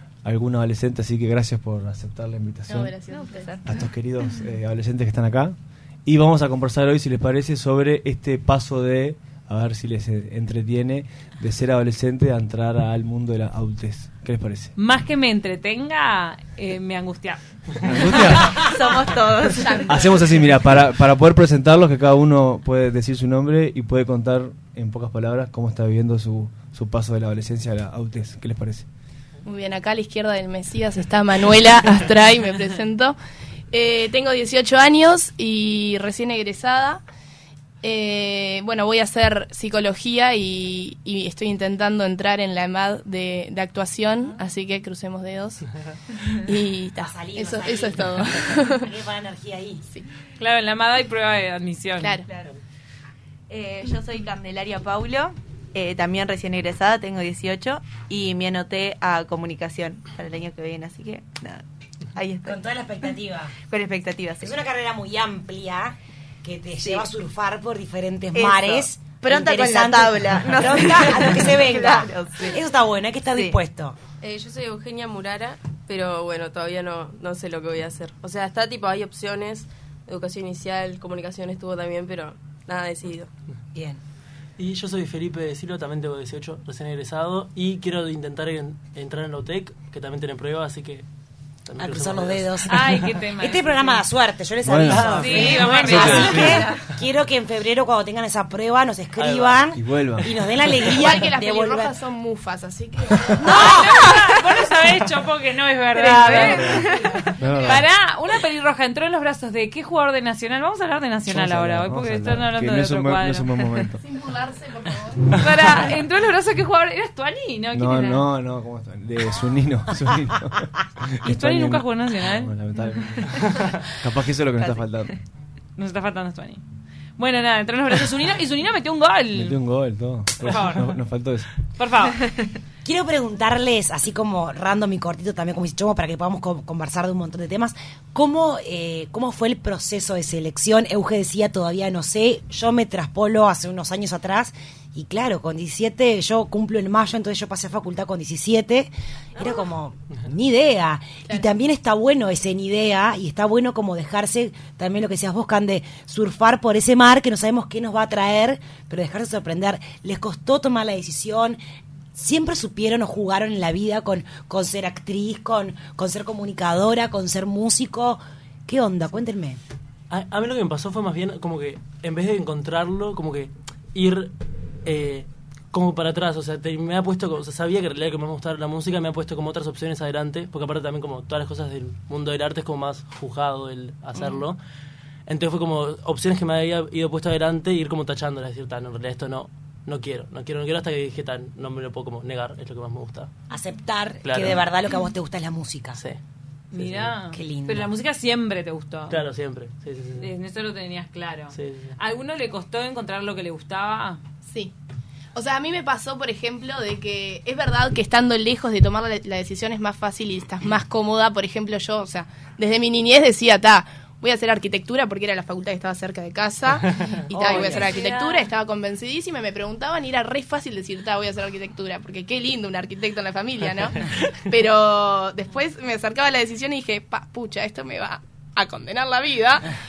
algún adolescente. Así que gracias por aceptar la invitación a estos queridos eh, adolescentes que están acá. Y vamos a conversar hoy, si les parece, sobre este paso de, a ver si les entretiene, de ser adolescente a entrar al mundo de la adultez. ¿Qué les parece? Más que me entretenga, eh, me angustia. ¿Me angustia? Somos todos. Hacemos así, mira, para, para poder presentarlos, que cada uno puede decir su nombre y puede contar en pocas palabras cómo está viviendo su, su paso de la adolescencia a la adultez. ¿Qué les parece? Muy bien, acá a la izquierda del Mesías está Manuela Astray, me presento. Eh, tengo 18 años y recién egresada. Eh, bueno, voy a hacer psicología y, y estoy intentando entrar en la EMAD de, de actuación, así que crucemos dedos. Y ta, a eso, salir. eso es todo. Poner energía ahí. Sí. Claro, en la MADA hay prueba de admisión. Claro. Eh, yo soy Candelaria Paulo, eh, también recién egresada, tengo 18 y me anoté a comunicación para el año que viene, así que nada, ahí estoy. Con toda la expectativa. Con expectativas. sí. Es una carrera muy amplia que te Sí. lleva a surfar por diferentes Eso. mares. Pronta con la tabla. No. Pronta a lo que se venga. Claro, sí. Eso está bueno, hay que estar Sí. dispuesto. Eh, yo soy Eugenia Murara, pero bueno, todavía no, no sé lo que voy a hacer. O sea, está tipo, hay opciones, educación inicial, comunicación estuvo también, pero nada decidido. Bien. Y yo soy Felipe Silva, también tengo 18, recién egresado, y quiero intentar en- entrar en la UTEC, que también tiene prueba, así que... también A cruzar los dedos. Ay, qué tema. Este programa da suerte, yo les Bueno. aviso. Sí, vamos a Así que quiero que en febrero, cuando tengan esa prueba, nos escriban Y vuelvan. y nos den la alegría Igual que las de volver. pelirrojas son mufas, así que... No sabés, Chopo, que no es verdad. No, no, no. Pará, una pelirroja entró en los brazos de qué jugador de Nacional. Vamos a hablar de Nacional ahora, hablar, hoy, porque están hablando de otro cuadro. no es un buen momento. Sin burlarse, por favor. Pará, entró en los brazos qué jugador. ¿Eras Tuani? No, ¿quién No, era? no, no, ¿cómo está? De Zunino. Zunino. ¿Y Tuani nunca jugó en Nacional? No, lamentablemente. Capaz que eso es lo que nos está faltando. Nos está faltando Tuani. Bueno, nada, entró en los brazos de Zunino y Zunino metió un gol. Metió un gol, todo. Por favor. Nos, nos faltó eso. Por favor. Quiero preguntarles, así como random y cortito también como Chomo, para que podamos co- conversar de un montón de temas, ¿cómo, eh, ¿cómo fue el proceso de selección? Euge decía, todavía no sé, yo me traspolo hace unos años atrás y claro, con 17, yo cumplo en mayo, entonces yo pasé a facultad con 17, era como, ni idea. Y también está bueno ese ni idea y está bueno como dejarse, también lo que decías vos, Can, de surfar por ese mar que no sabemos qué nos va a traer, pero dejarse sorprender. ¿Les costó tomar la decisión? Siempre supieron o jugaron en la vida con, con ser actriz, con, con ser comunicadora, con ser músico. ¿Qué onda? Cuéntenme. A, a mí lo que me pasó fue más bien como que, en vez de encontrarlo, como que ir eh, como para atrás, o sea, te- me ha puesto, o sea, sabía que en realidad que me gustaba la música, me ha puesto como otras opciones adelante, porque aparte también como todas las cosas del mundo del arte es como más juzgado el hacerlo. Entonces fue como opciones que me había ido puesto adelante ir como tachándolas, decir, tan, en realidad esto no, no quiero, no quiero, no quiero hasta que dije, tan, no me lo puedo como negar, es lo que más me gusta. Aceptar Claro. que de verdad lo que a vos te gusta es la música. Sí. Mira. Qué lindo. Pero la música siempre te gustó. Claro, siempre. Sí, sí, sí. sí. En eso lo tenías claro. Sí, sí, sí. ¿A alguno le costó encontrar lo que le gustaba? Sí. O sea, a mí me pasó, por ejemplo, de que es verdad que estando lejos de tomar la, la decisión es más fácil y estás más cómoda. Por ejemplo, yo, o sea, desde mi niñez decía, ta, voy a hacer arquitectura porque era la facultad que estaba cerca de casa. Y ta, y voy a hacer arquitectura, estaba convencidísima. Me preguntaban y era re fácil decir, ta, voy a hacer arquitectura. Porque qué lindo un arquitecto en la familia, ¿no? Pero después me acercaba a la decisión y dije, pa, pucha, esto me va a condenar la vida.